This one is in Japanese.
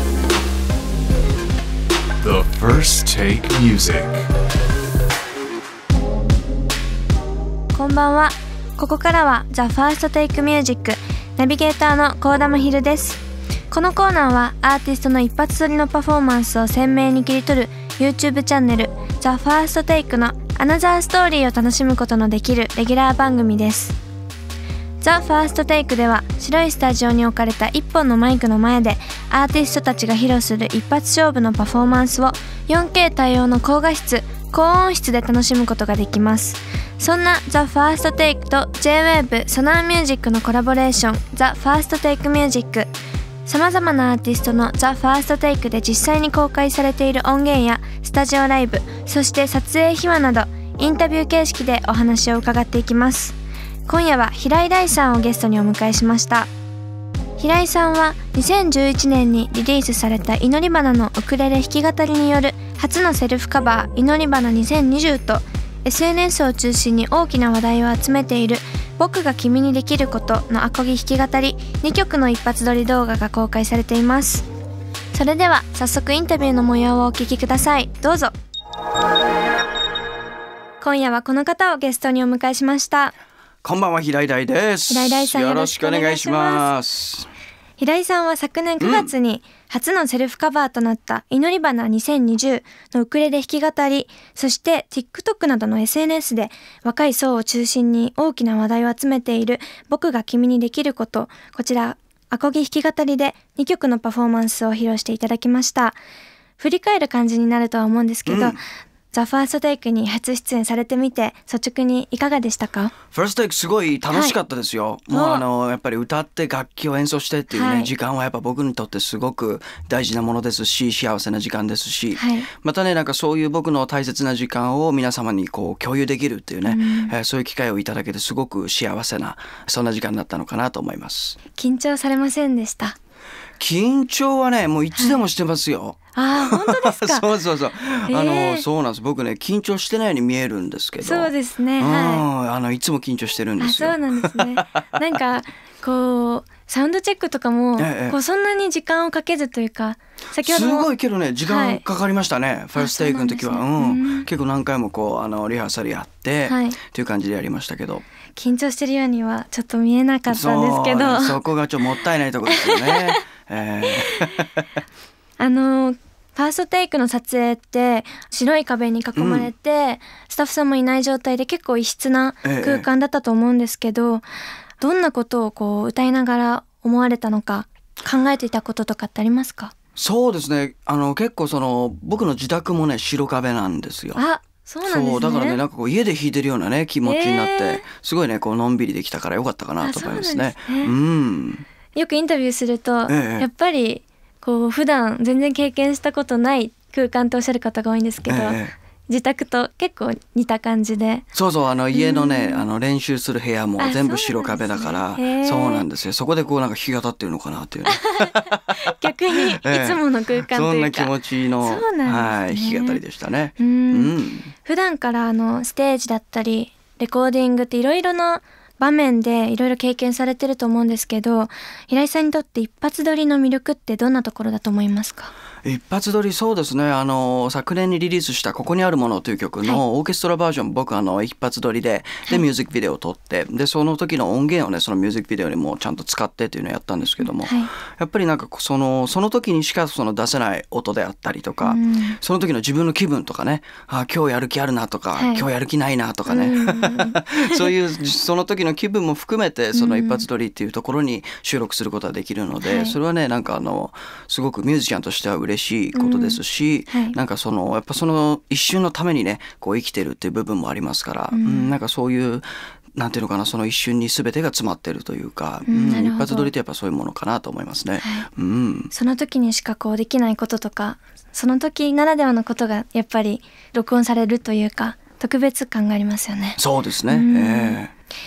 The first take music. こんばんはここからは The First Take Music ナビゲーターの高田真昼ですこのコーナーはアーティストの一発撮りのパフォーマンスを鮮明に切り取る YouTube チャンネル The First Take のアナザーストーリーを楽しむことのできるレギュラー番組です The First Take では白いスタジオに置かれた一本のマイクの前でアーティストたちが披露する一発勝負のパフォーマンスを 4K 対応の高画質高音質で楽しむことができます。そんな The First Take と J-Wave ソナーミュージックのコラボレーション The First Take Music さまざまなアーティストの The First Take で実際に公開されている音源やスタジオライブそして撮影秘話などインタビュー形式でお話を伺っていきます。今夜は平井大さんをゲストにお迎えしました。平井さんは2011年にリリースされた「祈り花」のウクレレ弾き語りによる初のセルフカバー「祈り花2020」と SNS を中心に大きな話題を集めている「僕が君にできること」のアコギ弾き語り2曲の一発撮り動画が公開されています。それでは早速インタビューの模様をお聞きください。どうぞ。今夜はこの方をゲストにお迎えしました。こんばんは平井大です。平井大さんよろしくお願いします。平井さんは昨年9月に初のセルフカバーとなった「祈り花2020」のウクレレ弾き語りそして TikTok などの SNS で若い層を中心に大きな話題を集めている「僕が君にできること」こちらアコギ弾き語りで2曲のパフォーマンスを披露していただきました振り返る感じになるとは思うんですけど、うんザ・ファーストテイクに初出演されてみて率直にいかがでしたか？ファーストテイクすごい楽しかったですよ。もうおあのやっぱり歌って楽器を演奏してっていうね、はい。時間はやっぱ僕にとってすごく大事なものですし幸せな時間ですし、はい。またねなんかそういう僕の大切な時間を皆様にこう共有できるっていうね、えーそういう機会をいただけてすごく幸せなそんな時間だったのかなと思います。緊張されませんでした？緊張はねもういつでもしてますよ。ああ本当ですか？そうそうそう。あへー。のそうなんです。僕ね緊張してないように見えるんですけど。そうですねうんはいあのいつも緊張してるんであすよ。そうなんですね。なんかこうサウンドチェックとかも、ええ。こうそんなに時間をかけずというか先ほすどもごいけどね時間かかりましたね、ファーストテイクの時は。うね。うん。ん、結構何回もこうあのリハーサルやって、はい。っていう感じでやりましたけど。緊張してるようにはちょっと見えなかったんですけど。そうそこがちょっともったいないところですよね、えあのファーストテイクの撮影って白い壁に囲まれて、スタッフさんもいない状態で結構異質なええ空間だったと思うんですけど、どんなことをこう歌いながら思われたのか考えていたこととかってありますか？ーそうですね。あの結構その僕の自宅もね白壁なんですよ。あそうなんですね。そうだからねなんかこう家で弾いてるようなね気持ちになって、えーすごいねこうのんびりできたからよかったかなと思いますね。すね。うん。よくインタビューすると、ええ。やっぱりこう普段全然経験したことない空間とおっしゃる方が多いんですけど、ええ。自宅と結構似た感じで。そうそうあの家のね、うん。あの練習する部屋もあ全部白壁だからそうなんですよ。そこでこうなんか日が当たってるのかなっていうね。逆にいええつもの空間そんな気というか、持ちのそうなんですね。はい、弾き語りでしたね。ううんん、普段からあのステージだったりレコーディングっていろいろな場面でいろいろ経験されてると思うんですけど平井さんにとって一発撮りの魅力ってどんなところだと思いますか？一発撮りそうですね。あの昨年にリリースした「ここにあるもの」という曲のオーケストラバージョン、僕あの一発撮りででミュージックビデオを撮ってでその時の音源をねそのミュージックビデオにもちゃんと使ってっていうのをやったんですけども、はい。やっぱりなんかそのその時にしかその出せない音であったりとか、うん。その時の自分の気分とかねあ今日やる気あるなとか、はい。今日やる気ないなとかね、うん そういうその時の気分も含めてその一発撮りっていうところに収録することができるので、はい。それはねなんかあのすごくミュージシャンとしては嬉しいことですし、うん。はい。なんかそのやっぱその一瞬のためにねこう生きてるっていう部分もありますから、うん。うんなんかそういうなんていうのかなその一瞬に全てが詰まってるというか、うん一発撮りってやっぱそういうものかなと思いますね。はい。うん。その時にしかこうできないこととかその時ならではのことがやっぱり録音されるというか特別感がありますよね。そうですね。うん。ええ。